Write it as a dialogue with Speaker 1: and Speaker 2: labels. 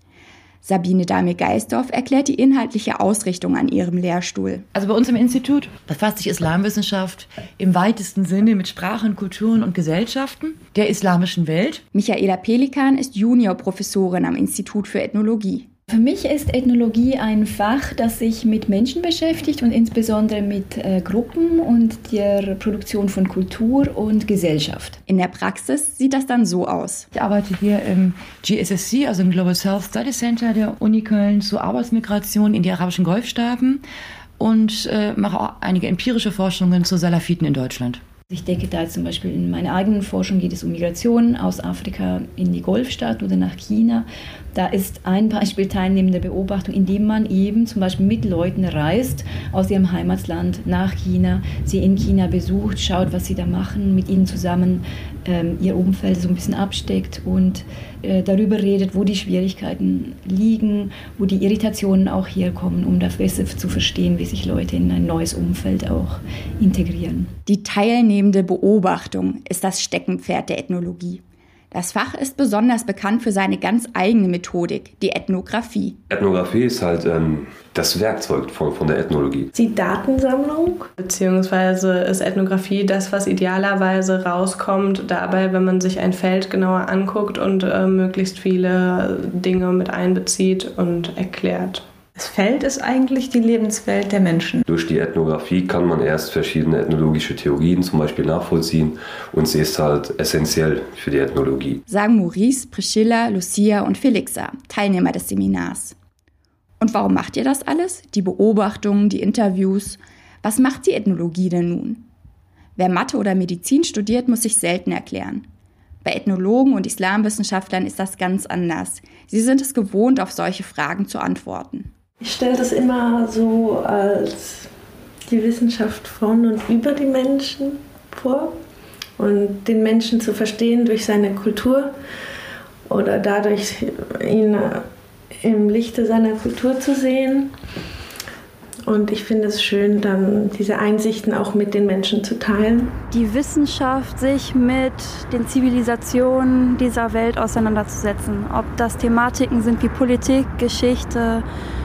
Speaker 1: Sabine Damir-Geisdorf erklärt die inhaltliche Ausrichtung an ihrem Lehrstuhl.
Speaker 2: Also bei uns im Institut befasst sich Islamwissenschaft im weitesten Sinne mit Sprachen, Kulturen und Gesellschaften der islamischen Welt.
Speaker 1: Michaela Pelikan ist Juniorprofessorin am Institut für Ethnologie.
Speaker 3: Für mich ist Ethnologie ein Fach, das sich mit Menschen beschäftigt und insbesondere mit äh, Gruppen und der Produktion von Kultur und Gesellschaft.
Speaker 1: In der Praxis sieht das dann so aus.
Speaker 2: Ich arbeite hier im GSSC, also im Global South Study Center der Uni Köln zur Arbeitsmigration in die arabischen Golfstaaten und äh, mache auch einige empirische Forschungen zu Salafiten in Deutschland.
Speaker 3: Ich denke da zum Beispiel in meiner eigenen Forschung geht es um Migration aus Afrika in die Golfstadt oder nach China. Da ist ein Beispiel teilnehmende Beobachtung, indem man eben zum Beispiel mit Leuten reist aus ihrem Heimatland nach China, sie in China besucht, schaut, was sie da machen, mit ihnen zusammen ähm, ihr Umfeld so ein bisschen absteckt und äh, darüber redet, wo die Schwierigkeiten liegen, wo die Irritationen auch herkommen, um da besser zu verstehen, wie sich Leute in ein neues Umfeld auch integrieren.
Speaker 1: Die teilnehmende Beobachtung ist das Steckenpferd der Ethnologie. Das Fach ist besonders bekannt für seine ganz eigene Methodik, die Ethnographie.
Speaker 4: Ethnographie ist halt ähm, das Werkzeug von, von der Ethnologie.
Speaker 5: Die Datensammlung, beziehungsweise ist Ethnographie das, was idealerweise rauskommt, dabei, wenn man sich ein Feld genauer anguckt und äh, möglichst viele Dinge mit einbezieht und erklärt.
Speaker 6: Das Feld ist eigentlich die Lebenswelt der Menschen.
Speaker 4: Durch die Ethnographie kann man erst verschiedene ethnologische Theorien zum Beispiel nachvollziehen und sie ist halt essentiell für die Ethnologie.
Speaker 1: Sagen Maurice, Priscilla, Lucia und Felixa, Teilnehmer des Seminars. Und warum macht ihr das alles? Die Beobachtungen, die Interviews. Was macht die Ethnologie denn nun? Wer Mathe oder Medizin studiert, muss sich selten erklären. Bei Ethnologen und Islamwissenschaftlern ist das ganz anders. Sie sind es gewohnt, auf solche Fragen zu antworten.
Speaker 7: Ich stelle das immer so als die Wissenschaft von und über die Menschen vor und den Menschen zu verstehen durch seine Kultur oder dadurch ihn im Lichte seiner Kultur zu sehen. Und ich finde es schön, dann diese Einsichten auch mit den Menschen zu teilen.
Speaker 8: Die Wissenschaft, sich mit den Zivilisationen dieser Welt auseinanderzusetzen. Ob das Thematiken sind wie Politik, Geschichte,